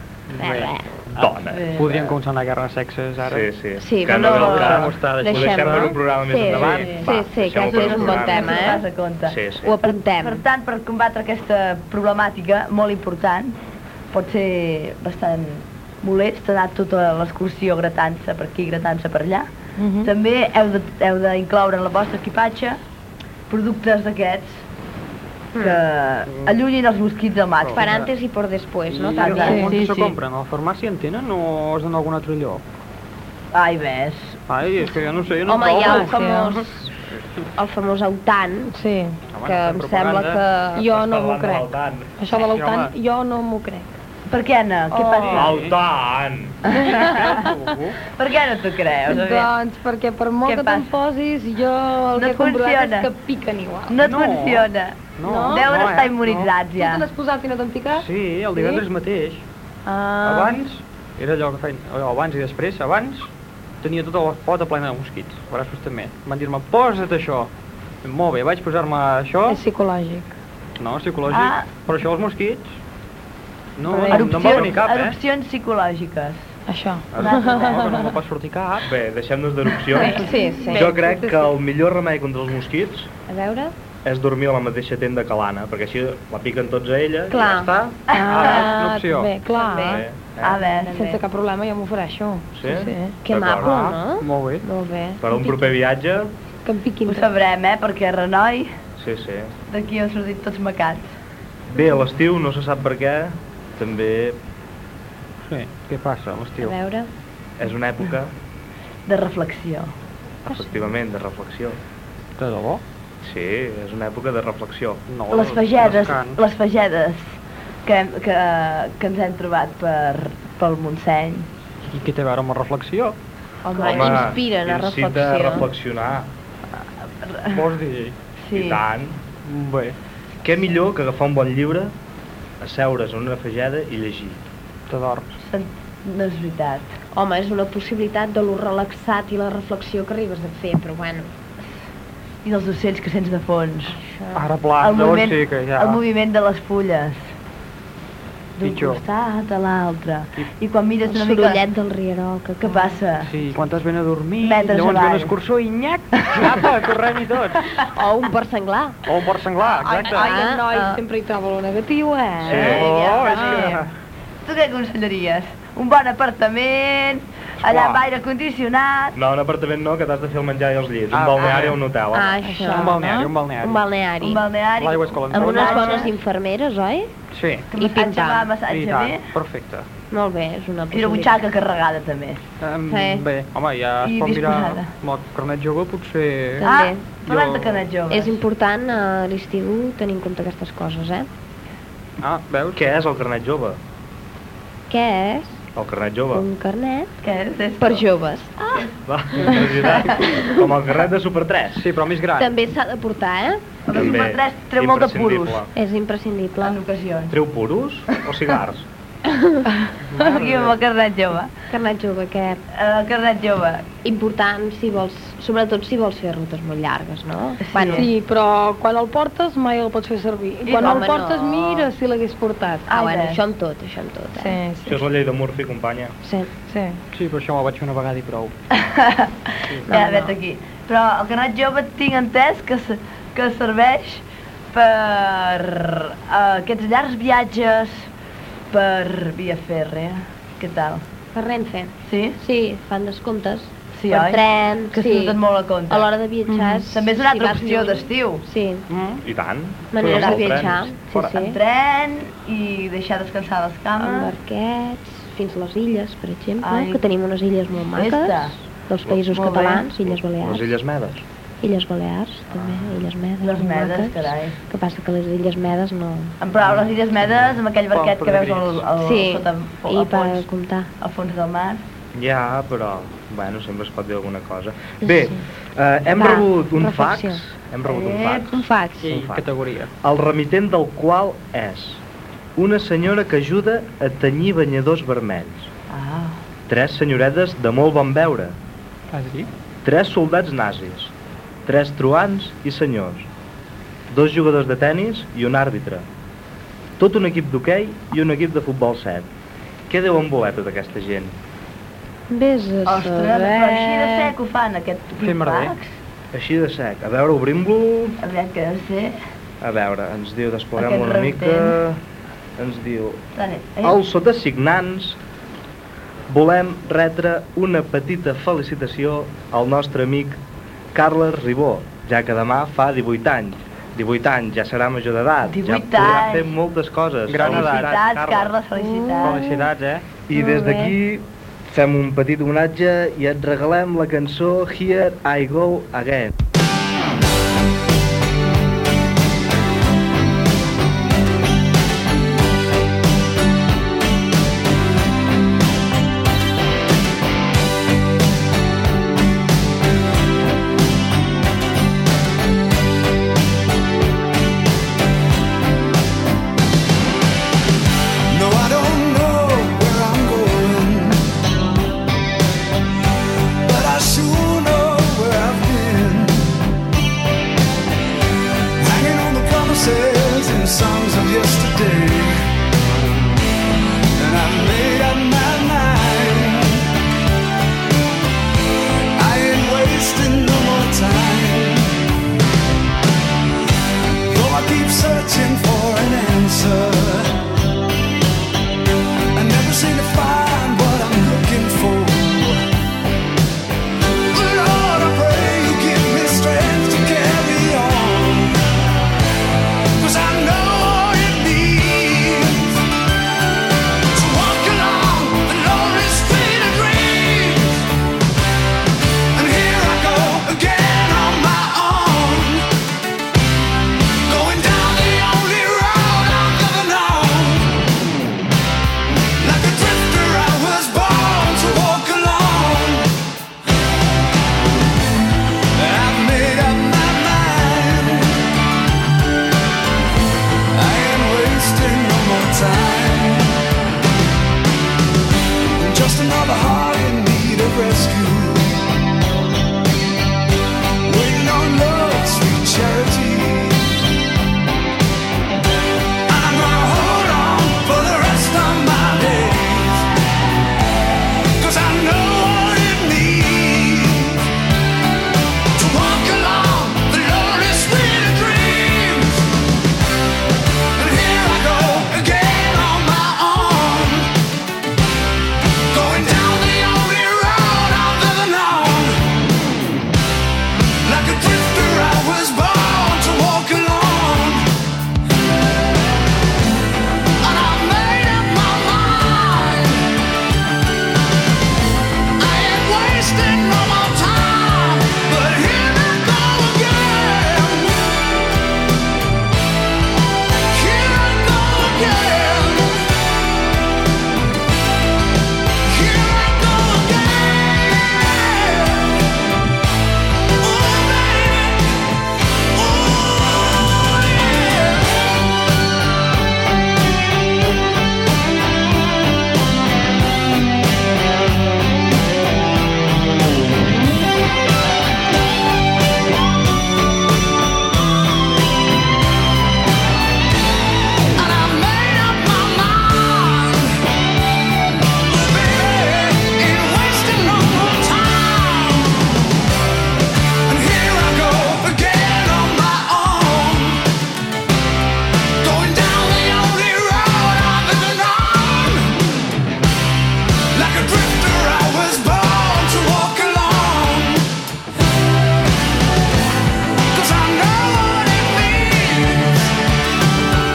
Res, Bé. res. Dones. Podríem començar una guerra de sexes, ara. Sí, sí. Sí, que però no és el no- cas. Ho Ho deixem no? per un programa més Sí, endavant? sí, Va, sí, sí, deixem-ho que per és un programa bon tema, eh? més endavant. Vas a compte. Sí, sí. Ho aprentem. Per tant, per combatre aquesta problemàtica molt important, pot ser bastant molest anar tota l'excursió gratant-se per aquí, gratant-se per allà. Mhm. També heu de- heu d'incloure en el vostre equipatge productes d'aquests que allunyin els mosquits del maig. Per antes i per després, no? eh? Però També. on se compren? A la farmàcia en tenen o és en algun altre lloc? Ai, ves. Ai, és que jo no sé, jo no Home, trobo. Ah, hi ha el famós, el famós autant, sí. que em sembla que... Això de Sí, l'autant, home. jo no m'ho crec. Per què, Anna? Oh. Què passa? Autant! Eh, Per què no t'ho creus? aviam? Doncs perquè per molt Què que te'n posis, jo el No que he comprovat funciona. és que piquen igual. No et funciona. Deuen no, estar eh? immunitzats, Tu ja. te n'has posat i no t'han picat? Sí, el divendres mateix. Ah. Abans, era allò que feien, allò, abans i després, abans tenia tota la pota plena de mosquits, braços també. Van dir-me, posa't això. Molt bé, vaig posar-me això, És psicològic. no, psicològic, Ah. però això els mosquits... No, no, no em va venir erupcions, cap, eh? erupcions psicològiques. Això. No, no em va sortir cap. Bé, deixem-nos d'erupcions. Sí, sí. Jo crec que el millor remei contra els mosquits A veure... és dormir a la mateixa tenda que l'Anna, perquè així la piquen tots a ella Clar. i ja està. Ah, una opció. Bé, clar. També. A veure, sense cap problema jo m'ofereixo. Sí? Que D'acord. maco, Ah, no? Molt bé. Molt bé. Per a un proper viatge, Que em piquin. Ho sabrem, eh? Perquè a Renoi, sí, sí. d'aquí han sortit tots macats. Bé, a l'estiu, no se sap per què, també... Sí, què passa a l'estiu? veure... És una època, De reflexió. Ah, efectivament, de reflexió. De debò? Sí, és una època de reflexió. No, les fagedes, les fagedes que, hem- que, que ens hem trobat per, pel Montseny. I què té a veure amb la reflexió? Home, Home, inspiren a incita reflexió. a reflexionar. Vols dir? I tant. Bé. Què millor que agafar un bon llibre, asseure's en una fageda i llegir. Te dorms. No és veritat. Home, és una possibilitat de lo relaxat i la reflexió que arribes a fer, però bueno... I dels ocells que sents de fons. Ara, pla, el Ah, llavors moviment, sí que ja. El moviment de les fulles. D'un Pitjor. Ah, costat a l'altre. I quan mires El una mica... sorollet del rierol que... Què passa? Sí, quan t'has ben a dormir, Metres llavors avall. ve un excursor i nyac, apa, corrent i tot. O un per senglar. O un porc senglar, exacte. Ai, ai, noi, sempre hi trobo el negatiu, eh? Sí. Oh, és que... Tu què aconsellaries? Un bon apartament, allà amb Uah. aire condicionat... No, un apartament no, que t'has de fer el menjar i els llits. Ah, Un balneari ah. o un hotel. eh? home. Ah, això, Un balneari, no? un balneari. Un balneari. Un balneari. L'aigua és calenta. Amb unes Massatge. bones infermeres, oi? Sí. I pintar. I tant, perfecte. Molt bé, és una eh? I una possibilitat. butxaca carregada, també. Um, Sí. Bé, home, ja es I pot mirar disposada. amb el carnet jove, potser... Ah, També. Jo- És important eh, a l'estiu tenir en compte aquestes coses, eh? Ah, veus? Què és el carnet jove? Què és? El carnet jove. Mm. Un carnet Què és esto? per joves. Va, Com el carnet de Super 3. Sí, però més Ah. gran. També s'ha de portar, eh? El de Super 3 treu molt de puros. imprescindible. És imprescindible. En ocasions. Treu puros o cigars? Aquí amb el carnet jove. Eh, Carnet jove, què? El carnet jove. Important si vols, sobretot si vols fer rutes molt llargues, no? Bueno. Sí, però quan el portes mai el pots fer servir. I I quan no, el home, portes, no. mira si l'hagués portat. Ah, Ai, bueno, bé. això amb tot, això amb tot, Sí, eh? Això és la llei de Murphy, companya. Sí. Sí. Sí, però això m'ho vaig fer una vegada i prou. Ja, vet aquí. Però el carnet jove tinc entès que, se- que serveix er per eh, aquests llargs viatges per er, via fèrrea. Què tal? Per Renfe. Sí? Sí, fan descomptes. Sí, per oi? tren, Que sí. surten molt a compte. A l'hora de viatjar... Mhm. També és una altra vas opció lluny. d'estiu. Mm. Sí. I tant. Maneres Però de el tren. viatjar, sí, Fora. sí. En tren i deixar descansar les Amb cames. barquets, fins a les illes, per exemple, Ah. Ai. que tenim unes illes molt maques. Festa. Dels països Molt bé. catalans, Illes Balears. Les Illes Medes. Illes Balears, també, Illes Medes. Ah. Les molt Medes, maques. carai. Que passa que les Illes Medes no... En prou, les Illes Medes, amb aquell barquet que veus al, al, sí, sota, i al, per fons, comptar. al fons del mar. Ja, però, bueno, sempre es pot dir alguna cosa. Bé, eh, hem Va, rebut un reflexió. Eh, fax, hem Eh, rebut un fax, Un fax. Sí, Un fax. categoria. el remitent del qual és una senyora que ajuda a tenyir banyadors vermells, Ah. tres senyoretes de molt bon veure, Has dit? tres soldats nazis, tres truans i senyors, dos jugadors de tennis i un àrbitre, tot un equip d'hoquei i un equip de futbol 7. Què deuen voler tota aquesta gent? Vés a Ostres, però així de saber... sec ho fan, aquest Fer merder. fax. Així de sec. A veure, obrim-lo... A veure què deu ser. A veure, ens diu, despleguem Aquest una mica... retent. ens diu Dale. Els sotassignants volem retre una petita felicitació al nostre amic Carles Ribó, ja que demà fa 18 anys. 18 anys, ja serà major d'edat, ja 18 podrà anys. fer moltes coses. Gran edat, Felicitats, Carles, felicitats. Felicitats, eh? I Molt des bé. d'aquí fem un petit homenatge i et regalem la cançó Here I Go Again. No, I don't know where I'm going, but I sure know where I've been. Hanging on the promises and songs of yesterday, and I made up my mind. I ain't wasting no more time. Though I keep searching for an answer. I never seem to find what I'm looking for. Lord, I pray you give me strength to carry on. 'Cause I know it means to walk along the lonely street of dreams. And here I go again on my own. Going down the only road I've ever known. Like a drifter, I was born to walk alone. I've made up my mind. I ain't wasting no more time. I'm just another heart in need of rescue. Waiting on love, sweet charity. I'm gonna hold on for the rest of my days. 'Cause I know what it means to walk along the lonely street of dreams. And here I go again on my own, going down the only road I've ever known. Like a drifter, I was born to walk alone. And I made up my mind. I ain't wasting no more time. But here I go again. Here I go again. Here I go again. Oh baby, oh yeah.